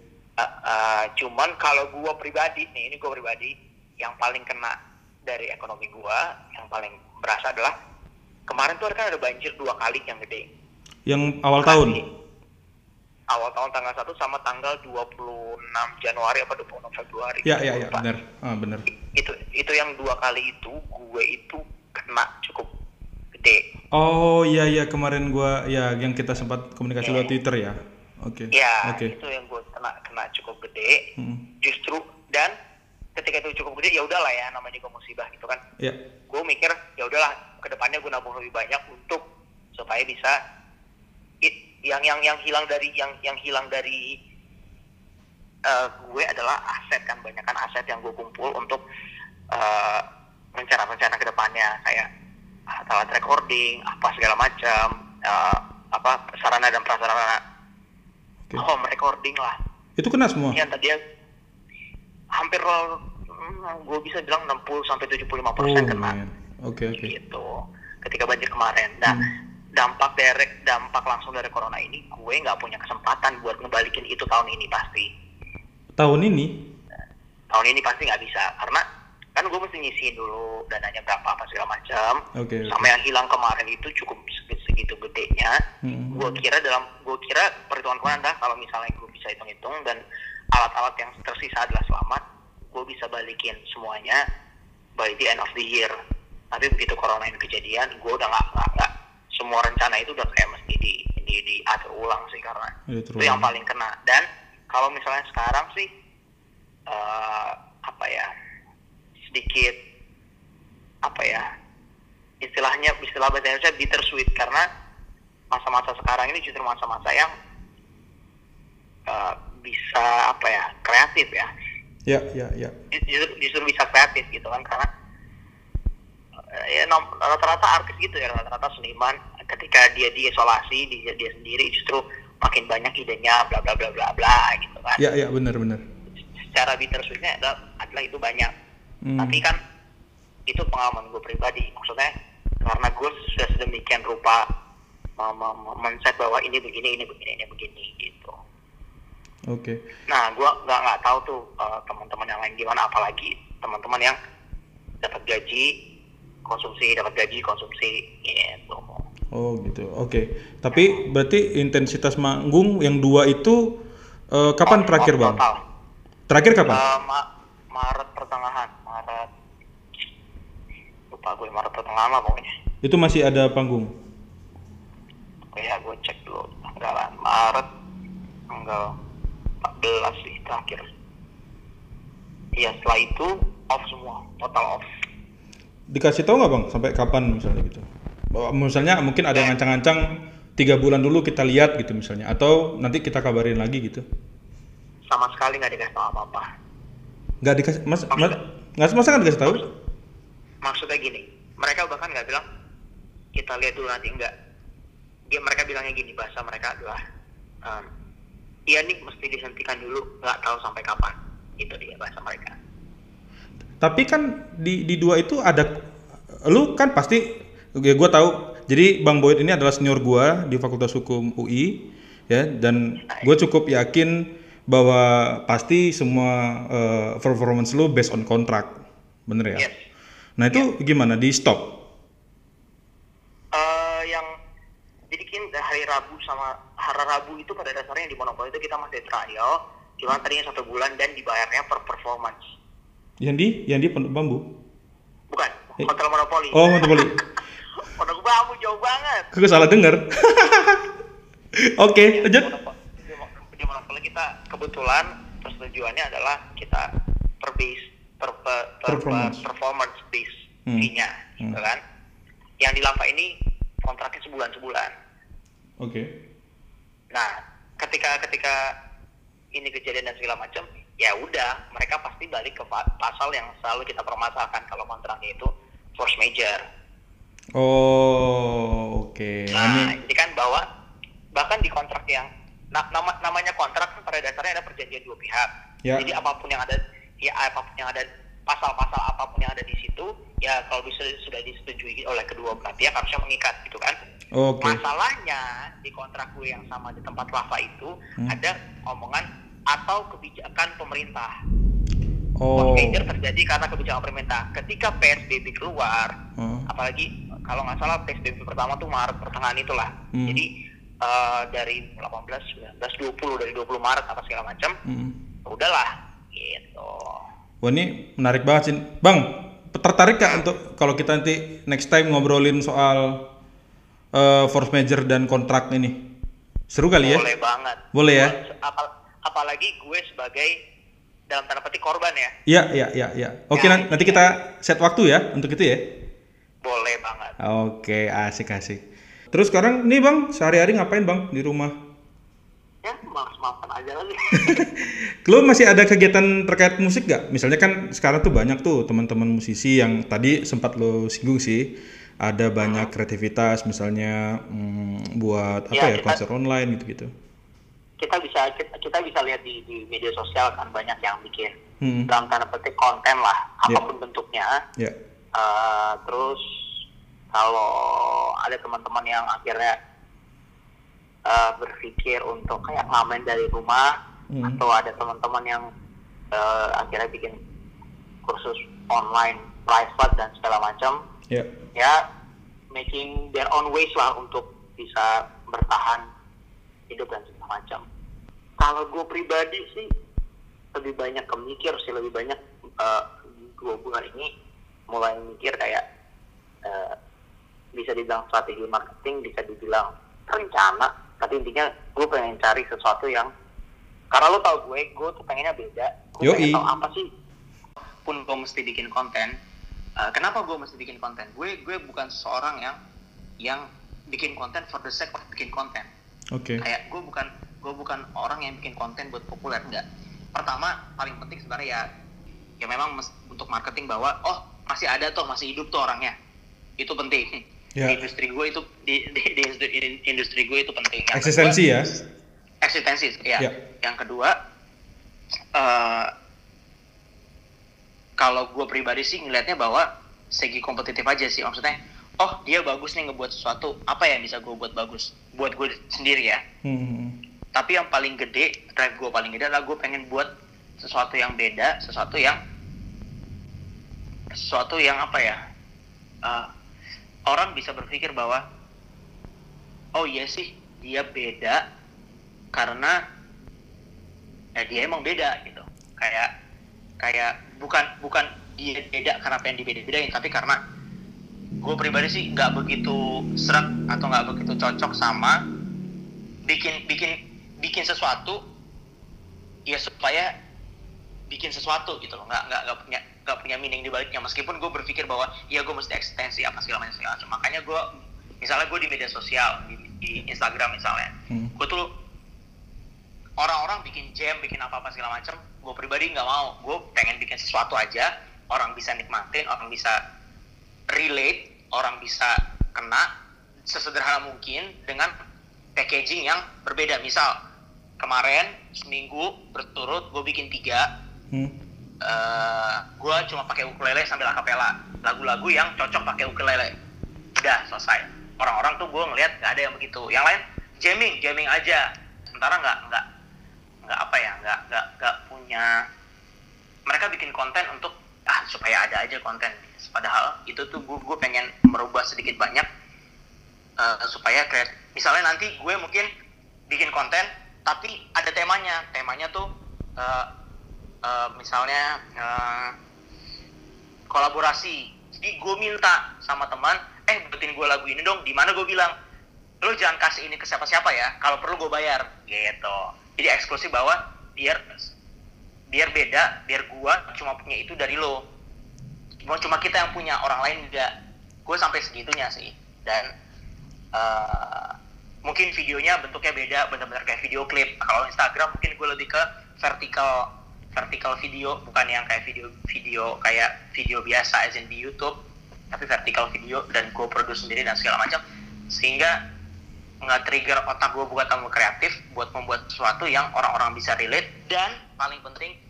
Uh, uh, cuman kalau gue pribadi nih, ini gue pribadi yang paling kena dari ekonomi gue, yang paling berasa adalah kemarin tuh kan ada banjir dua kali yang gede. Yang awal Kali- tahun. awal tahun tanggal 1 sama tanggal 26 Januari apa 26 Februari. Ya ya ya Lupa. benar. Ah benar. Itu itu yang dua kali itu gue itu kena cukup gede. Oh iya iya kemarin gua ya yang kita sempat komunikasi lewat Twitter ya. Oke. Ya, Oke. itu yang gue kena kena cukup gede. Hmm. Justru dan ketika itu cukup gede ya udahlah ya namanya juga musibah gitu kan. Ya. Gue mikir ya udahlah ke depannya gue nabung lebih banyak untuk supaya bisa i- yang yang yang hilang dari yang yang hilang dari eh, gue adalah aset kan banyak kan aset yang gue kumpul untuk eh, rencana-rencana ke depannya kayak alat recording apa segala macam eh, apa sarana dan prasarana Oke. home recording lah Itu kena semua. yang tadi hampir hmm, gue bisa bilang 60 sampai 75 Oh, persen kena man. Oke oke. gitu ketika banjir kemarin nah Hmm. dampak direct dampak langsung dari corona ini gue nggak punya kesempatan buat ngebalikin itu tahun ini pasti Tahun ini tahun ini pasti nggak bisa karena kan gue mesti ngisiin dulu dananya berapa apa segala macam Oke, oke. sama yang hilang kemarin itu cukup segi- segitu gedenya Hmm. gue kira dalam gue kira perhitungan gue adalah kalau misalnya gue bisa hitung-hitung dan alat-alat yang tersisa adalah selamat gue bisa balikin semuanya by the end of the year. Tapi begitu corona ini kejadian gue udah nggak nggak nggak. Semua rencana itu udah kayak mesti di di diatur ulang sih karena Diatur itu yang paling kena. Dan kalau misalnya sekarang sih eh, apa ya sedikit apa ya istilahnya istilah bahasa Indonesia bittersweet. Karena masa-masa sekarang ini justru masa-masa yang eh, bisa apa ya kreatif ya ya ya ya. justru, justru bisa kreatif gitu kan karena eh, ya rata-rata artis gitu ya rata-rata seniman ketika dia diisolasi dia dia sendiri justru makin banyak idenya bla bla bla bla bla gitu kan Ya ya benar benar. secara bittersweetnya adalah, adalah itu banyak Hmm. tapi kan itu pengalaman gue pribadi maksudnya karena gue sudah sedemikian rupa men-set bahwa ini begini ini begini ini begini gitu Oke. nah gue nggak nggak tahu tuh eh, teman-teman yang lain gimana apalagi teman-teman yang dapat gaji konsumsi dapat gaji konsumsi gitu Oh gitu. Oke. Tapi berarti intensitas manggung yang dua itu eh, kapan terakhir bang? total Terakhir kapan? Eh, Ma- Maret pertengahan Maret lupa gue Maret pertengahan lah pokoknya Itu masih ada panggung. Oh ya gue cek dulu tanggalan Maret tanggal 14 sih terakhir iya setelah itu off semua total off Dikasih tahu nggak bang sampai kapan misalnya gitu? Bahwa Misalnya mungkin ada yang ngancang-ngancang tiga bulan dulu kita lihat gitu misalnya, atau nanti kita kabarin lagi gitu. sama sekali nggak dikasih tahu apa apa Nggak dikasih, mas, mas nggak masa nggak dikasih tahu? maksudnya gini mereka bahkan nggak bilang kita lihat dulu nanti enggak dia mereka bilangnya gini bahasa mereka adalah ehm, iya nih mesti dihentikan dulu nggak tahu sampai kapan itu dia bahasa mereka Tapi kan di di dua itu ada, lu kan pasti, ya gue tahu. Jadi Bang Boyd ini adalah senior gua di Fakultas Hukum UI, ya, dan gue cukup yakin bahwa pasti semua eh, performance lu based on kontrak, bener ya? Yes. Nah itu gimana di stop? Eh, yang di sama hari Rabu itu pada dasarnya di Monopoli itu kita masih trial cuma tadinya satu bulan dan dibayarnya per performance Yang di, yang di Pondok Bambu. bukan Eh. hotel Monopoli Oh, Monopoli. Pondok Bambu jauh banget Kagak salah denger. Oke, Di lanjut. Monopoli- di Mon- di Monopoli kita kebetulan persetujuannya adalah kita per base per, per, per- Performance. per- performance base Hmm. fee-nya Hmm. gitu kan yang di Lava ini kontraknya sebulan sebulan Oke. Nah, ketika ketika ini kejadian dan segala macam, ya udah mereka pasti balik ke pa- pasal yang selalu kita permasalahkan kalau kontraknya itu force major. Oh, oke. Nah, Nah, ini jadi kan bahwa bahkan di kontrak yang na- nama namanya kontrak kan pada dasarnya ada perjanjian dua pihak. Ya. Jadi apa pun yang ada ya apa pun yang ada pasal-pasal apa pun yang ada di situ ya kalau bisa sudah disetujui oleh kedua belah pihak harusnya mengikat gitu kan. Oke. Masalahnya di kontrak gue yang sama di tempat lava itu Hmm. ada omongan atau kebijakan pemerintah. Oh. Force major terjadi karena kebijakan pemerintah. Ketika PSBB keluar, Oh. apalagi kalau nggak salah PSBB pertama tuh Maret pertengahan itulah. Hmm. Jadi eh, dari 18, 19, 20 dari 20 Maret apa segala macam, Hmm. udahlah gitu. Wah ini menarik banget sih, Bang. Tertarik gak untuk kalau kita nanti next time ngobrolin soal eh, force major dan kontrak ini? Seru kali ya? Boleh banget. Boleh ya? Apal- apalagi gue sebagai dalam tanda petik korban ya, Iya, iya, iya, iya. Oke, Ya, nan- nanti kita set waktu ya untuk itu ya. boleh banget. Oke, asik asik. Terus sekarang nih Bang, sehari-hari ngapain Bang di rumah? Ya, maaf-maafan aja lagi. Lo masih ada kegiatan terkait musik gak? Misalnya kan sekarang tuh banyak tuh teman-teman musisi yang tadi sempat lo singgung sih, ada banyak kreativitas misalnya mm, buat apa Ya, ya kita- konser online gitu-gitu. kita bisa kita, kita bisa lihat di, di media sosial kan banyak yang bikin Hmm. dalam tanda petik konten lah Ya. apa pun bentuknya Ya. Eh, terus kalau ada teman-teman yang akhirnya eh, berpikir untuk kayak ngamen dari rumah Hmm. atau ada teman-teman yang eh, akhirnya bikin kursus online private dan segala macam Ya. ya making their own ways lah untuk bisa bertahan hidup dan segala macam. Kalau gue pribadi sih lebih banyak kemikir sih lebih banyak eh, dua bulan ini mulai mikir kayak eh, bisa dibilang strategi marketing, bisa dibilang rencana, tapi intinya gue pengen cari sesuatu yang karena lo tau gue, gue tuh pengennya beda. Gue Yoi. pengen tau apa sih pun gue mesti bikin konten. Uh, kenapa gue mesti bikin konten? Gue gue bukan seorang yang yang bikin konten for the sake of bikin konten. Oke. Kayak gue bukan gue bukan orang yang bikin konten buat populer enggak. Pertama paling penting sebenarnya ya ya memang mes- untuk marketing bahwa oh masih ada tuh masih hidup tuh orangnya itu penting. Ya. Di industri gue itu di, di, di industri, gue itu penting. Yang Eksistensi kedua- ya. eksistensi ya. Ya. Yang kedua eh kalau gue pribadi sih ngelihatnya bahwa segi kompetitif aja sih. Maksudnya oh dia bagus nih ngebuat sesuatu apa yang bisa gue buat bagus? Buat gue sendiri ya. Hmm. tapi yang paling gede drive gue paling gede adalah gue pengen buat sesuatu yang beda sesuatu yang sesuatu yang apa ya eh, orang bisa berpikir bahwa oh iya sih dia beda karena ya dia emang beda gitu. Kayak kayak bukan bukan dia beda karena pengen dibeda-bedain tapi karena gue pribadi sih nggak begitu serak atau nggak begitu cocok sama bikin bikin bikin sesuatu ya supaya bikin sesuatu gitu loh. Nggak nggak nggak punya nggak punya meaning di baliknya. Meskipun gue berpikir bahwa ya gue mesti ekstensi apa segala macam segala macam. Makanya gue misalnya gue di media sosial di, di Instagram misalnya Hmm. gue tuh orang-orang bikin jam bikin apa apa segala macam gue pribadi nggak mau. Gue pengen bikin sesuatu aja. Orang bisa nikmatin orang bisa relate orang bisa kena sesederhana mungkin dengan packaging yang berbeda. Misal kemarin seminggu berturut gue bikin tiga. Hmm. gue cuma pakai ukulele sambil akapela. Lagu-lagu yang cocok pakai ukulele. Udah selesai. Orang-orang tuh gue ngelihat nggak ada yang begitu. Yang lain jamming jamming aja. Sementara nggak nggak nggak apa ya nggak nggak nggak punya mereka bikin konten untuk ah supaya ada aja konten. Padahal itu tuh gue gue pengen merubah sedikit banyak eh, supaya kayak misalnya nanti gue mungkin bikin konten tapi ada temanya. Temanya tuh eh, eh, misalnya eh, kolaborasi. Jadi gue minta sama teman eh buatin gue lagu ini dong di mana gue bilang lo jangan kasih ini ke siapa-siapa ya kalau perlu gue bayar gitu jadi eksklusif bahwa biar biar beda biar gue cuma punya itu dari lo. Cuma cuma kita yang punya orang lain enggak gue sampai segitunya sih. Dan eh, mungkin videonya bentuknya beda benar-benar kayak video klip. Kalau Instagram mungkin gue lebih ke vertical vertical video bukan yang kayak video video kayak video biasa as in di YouTube tapi vertical video dan gue produce sendiri dan segala macam. Sehingga nggak trigger otak gue buat tambah kreatif buat membuat sesuatu yang orang-orang bisa relate dan paling penting